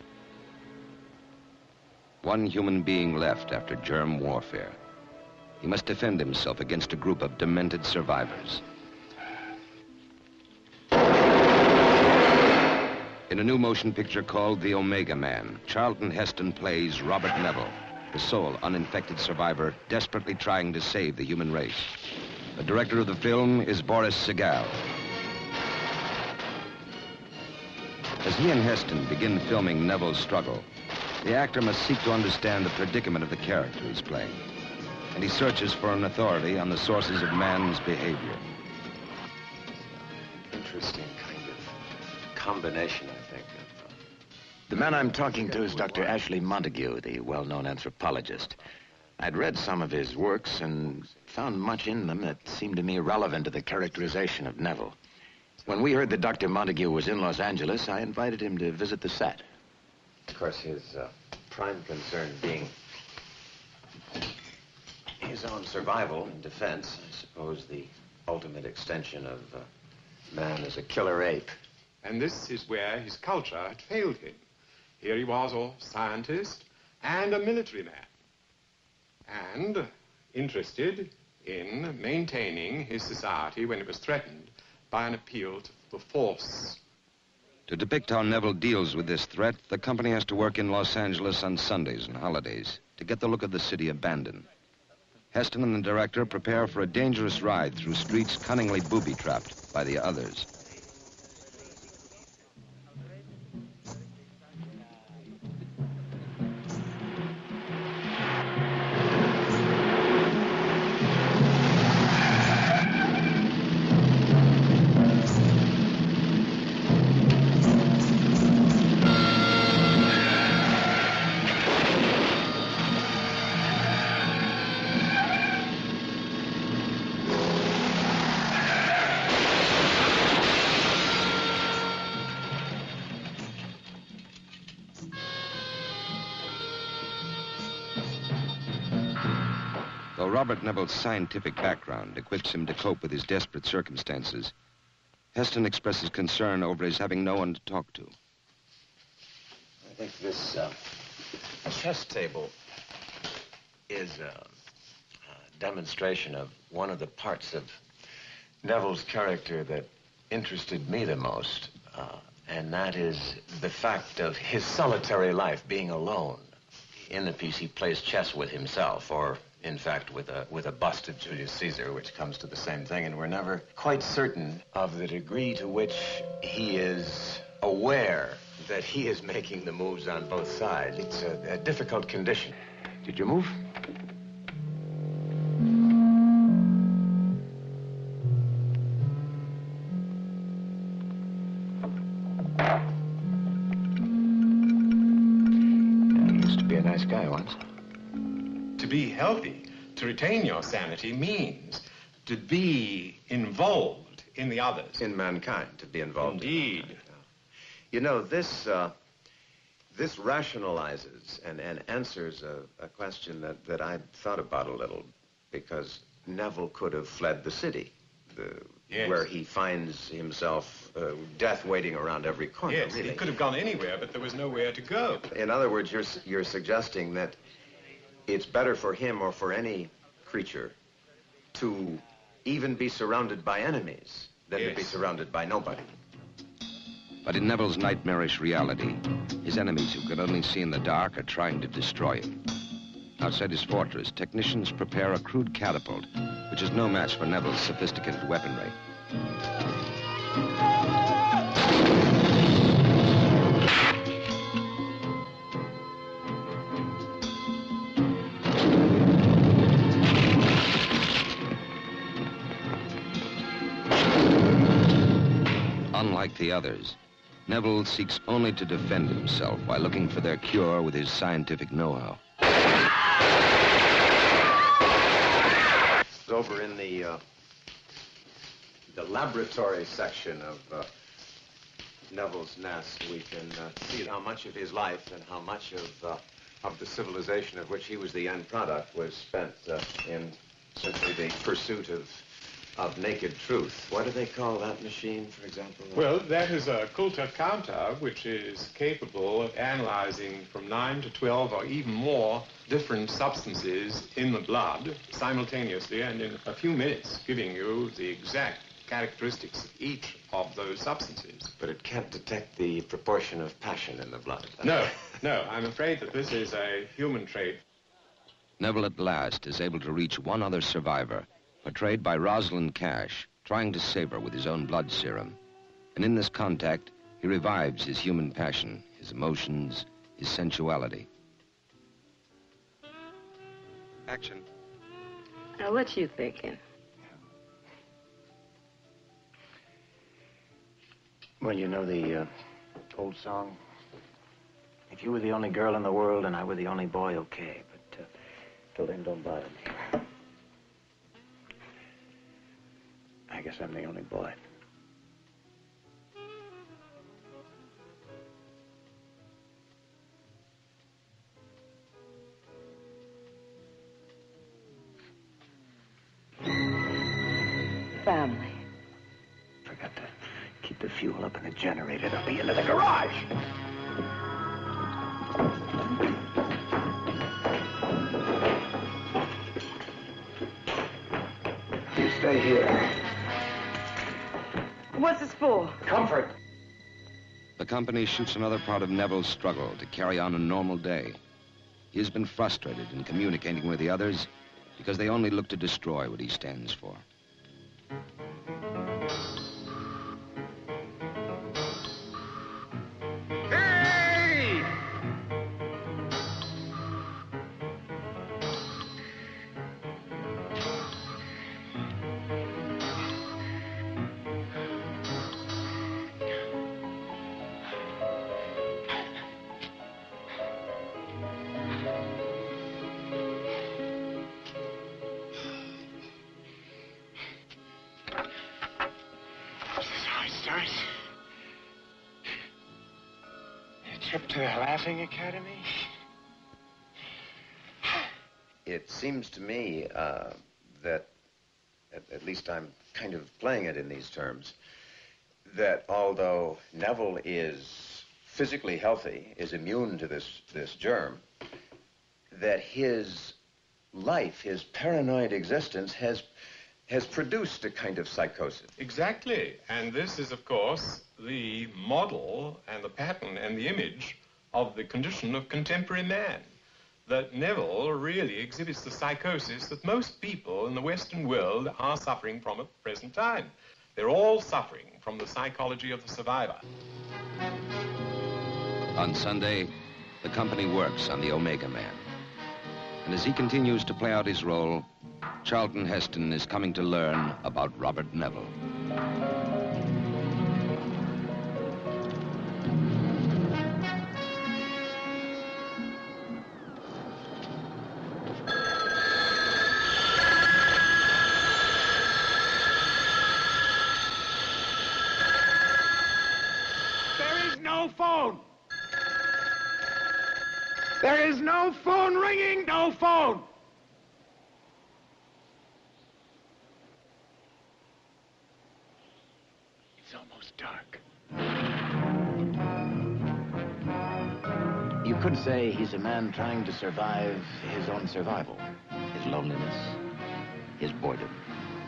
One human being left after germ warfare. He must defend himself against a group of demented survivors. In a new motion picture called The Omega Man, Charlton Heston plays Robert Neville, the sole uninfected survivor desperately trying to save the human race. The director of the film is Boris Sagal. As he and Heston begin filming Neville's struggle, the actor must seek to understand the predicament of the character he's playing. And he searches for an authority on the sources of man's behavior. Interesting kind of combination, I think. Of, uh... The man I'm talking to is Dr. Ashley Montagu, the well-known anthropologist. I'd read some of his works and found much in them that seemed to me relevant to the characterization of Neville. When we heard that Dr. Montagu was in Los Angeles, I invited him to visit the set. Of course, his uh, prime concern being his own survival and defense. I suppose the ultimate extension of uh, man as a killer ape. And this is where his culture had failed him. Here he was, a scientist and a military man and interested in maintaining his society when it was threatened by an appeal to the force. To depict how Neville deals with this threat, the company has to work in Los Angeles on Sundays and holidays to get the look of the city abandoned. Heston and the director prepare for a dangerous ride through streets cunningly booby-trapped by the others. Robert Neville's scientific background equips him to cope with his desperate circumstances, Heston expresses concern over his having no one to talk to. I think this uh, chess table is a, a, demonstration of one of the parts of Neville's character that interested me the most, uh, and that is the fact of his solitary life, being alone. In the piece, he plays chess with himself, or in fact, with a, with a bust of Julius Caesar, which comes to the same thing, and we're never quite certain of the degree to which he is aware that he is making the moves on both sides. It's a, a difficult condition. Did you move? Retain your sanity, means to be involved in the others. In mankind, to be involved Indeed. in You know, this, uh, this rationalizes and, and answers a, a question that, that I thought about a little, because Neville could have fled the city, the, Yes. where he finds himself, uh, death waiting around every corner, Yes, really. he could have gone anywhere, but there was nowhere to go. In other words, you're, you're suggesting that it's better for him or for any creature to even be surrounded by enemies than to be surrounded by nobody. But in Neville's nightmarish reality, his enemies who can only see in the dark are trying to destroy him. Outside his fortress, technicians prepare a crude catapult, which is no match for Neville's sophisticated weaponry. Unlike the others, Neville seeks only to defend himself by looking for their cure with his scientific know-how. Over in the, uh, the laboratory section of uh, Neville's nest. We can uh, see how much of his life and how much of, uh, of the civilization of which he was the end product was spent uh, in simply the pursuit of of naked truth. What do they call that machine, for example? Well, that is a Coulter counter, which is capable of analyzing from 9 to 12 or even more different substances in the blood simultaneously and in a few minutes giving you the exact characteristics of each of those substances. But it can't detect the proportion of passion in the blood. No, no, I'm afraid that this is a human trait. Neville at last is able to reach one other survivor, portrayed by Rosalind Cash, trying to save her with his own blood serum. And in this contact, he revives his human passion, his emotions, his sensuality. Action. Now, what you thinking? Well, you know the uh, old song? If you were the only girl in the world and I were the only boy, okay. But uh, till then, don't bother me. I guess I'm the only boy. Family. Forgot to keep the fuel up in the generator. They'll be into the garage. You stay here. What's this for? Comfort. The company shoots another part of Neville's struggle to carry on a normal day. He has been frustrated in communicating with the others because they only look to destroy what he stands for. A trip to the Laughing Academy? It seems to me uh, that, at, at least I'm kind of playing it in these terms, that although Neville is physically healthy, is immune to this, this germ, that his life, his paranoid existence, has, has produced a kind of psychosis. Exactly. And this is, of course, the model and the pattern and the image of the condition of contemporary man. That Neville really exhibits the psychosis that most people in the Western world are suffering from at the present time. They're all suffering from the psychology of the survivor. On Sunday, the company works on the Omega Man. And as he continues to play out his role, Charlton Heston is coming to learn about Robert Neville. There is no phone. There is no phone ringing, no phone. Could say he's a man trying to survive his own survival, his loneliness, his boredom,